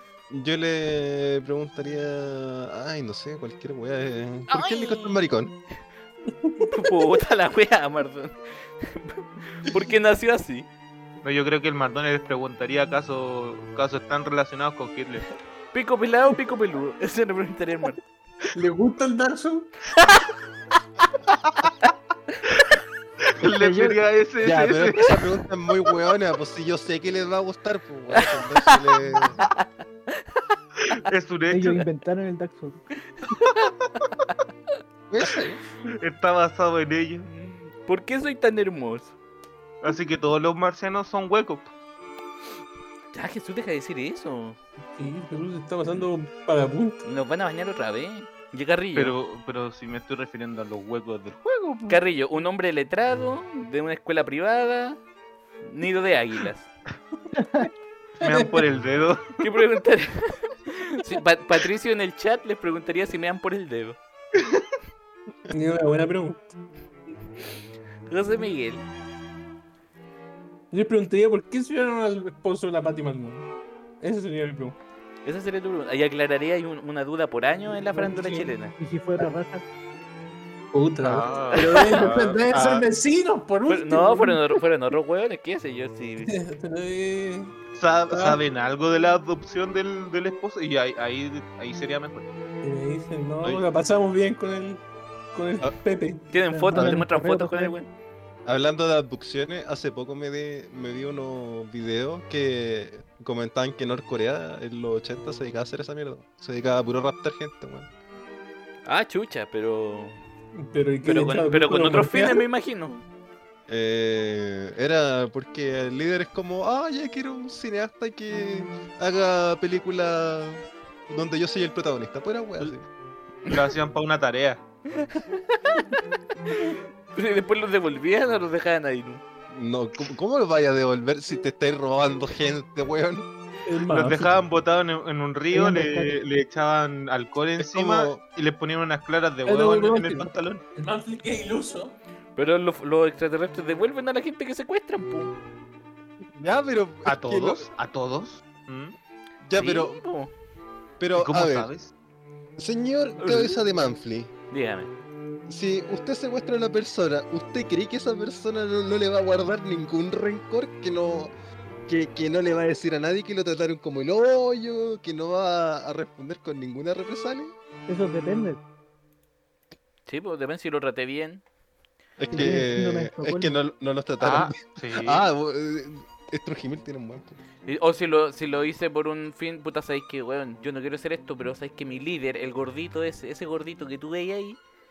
Yo le preguntaría, ay, no sé, cualquier weá. eh, ¿Por qué Ay. le costó el maricón? Puta la wea, Mardone. ¿Por qué nació así? No, yo creo que el Mardone les preguntaría acaso, acaso están relacionados con Hitler. Pico pelado, pico peludo. Eso le preguntaría al Mardone. ¿Le gusta el Dark Souls? Le Pero yo- diría ese, Ya, ese, pero es ese. que esa pregunta es muy weona, pues si yo sé que les va a gustar, pues weón, entonces le- Es un hecho. Ellos inventaron el Dark Souls. Ese. Está basado en ello. ¿Por qué soy tan hermoso? Así que todos los marcianos son huecos. Ya, Jesús, deja de decir eso. Sí, Jesús está pasando para punto. Nos van a bañar otra vez. Y Carrillo. Pero, pero si me estoy refiriendo a los huecos del juego. po. Carrillo, un hombre letrado, de una escuela privada, nido de águilas. Me dan por el dedo. ¿Qué preguntaría? Sí, Pa- Patricio en el chat les preguntaría si me dan por el dedo. Es una buena pregunta. José Miguel. Yo les preguntaría por qué se llevaron al esposo de la Patti Maldonado. Esa sería mi pregunta. Esa sería tu pregunta. Y aclararía hay un- una duda por año en la farándula Sí. chilena. Y si fuera raza, Otra. Ah, Pero pues, deben, ah, deben ah. ser vecinos, por Fue- último. Pues, no, fueron, otro- fueron otros hueones, qué sé yo, sí. Pero, eh, Sa- ¿Saben algo de la adopción del, del esposo? Y ahí, ahí, ahí sería mejor. Y me dicen, no, Oye. la pasamos bien con el, con el Ah. Pepe. Tienen fotos, te muestran correo, fotos con el correo. hueón. Hablando de abducciones, hace poco me, de- me vi unos videos que comentaban que Norcorea en los 80 se dedicaba a hacer esa mierda. Se dedicaba a puro raptar gente, weón. Ah, chucha, pero. Pero, ¿y qué Pero le con, echaba pero con culpa a la otros fines, mujer? me imagino. Eh, era porque el líder es como, ah, ya quiero un cineasta que haga película donde yo soy el protagonista. Pura wea, así. Lo hacían para una tarea. Y después los devolvían o los dejaban ahí. ¿no? No, ¿cómo, cómo lo vaya a devolver si te estáis robando gente, weón? Es Ah, más, Los dejaban botados en, en un río, Tenían le, pescado. le echaban alcohol Es encima como- y les ponían unas claras de Es lo huevo en, mismo en el que- pantalón. El Manfred es iluso. Pero los, los extraterrestres devuelven a la gente que secuestran, po. Ya, pero. es ¿A que lo- todos? ¿A todos? ¿Mm? ya, Sí, pero. po. ¿Y Pero, cómo a ver, sabes? señor cabeza de Manfly, Dígame. si usted secuestra a una persona, ¿usted cree que esa persona no, no le va a guardar ningún rencor que no. que, que no le va a decir a nadie que lo trataron como el hoyo, que no va a responder con ninguna represalia. Eso depende. Sí, pues depende si lo traté bien. Es Sí, que, síndrome de es Estocolmo. que no, no los trataron. Ah, sí. Ah, bo- eh, Estrujimil tiene un buen punto. Y- O si lo, si lo hice por un fin, puta, sabéis que, weón, yo no quiero hacer esto, pero sabéis que mi líder, el gordito ese, ese gordito que tú veías ahí,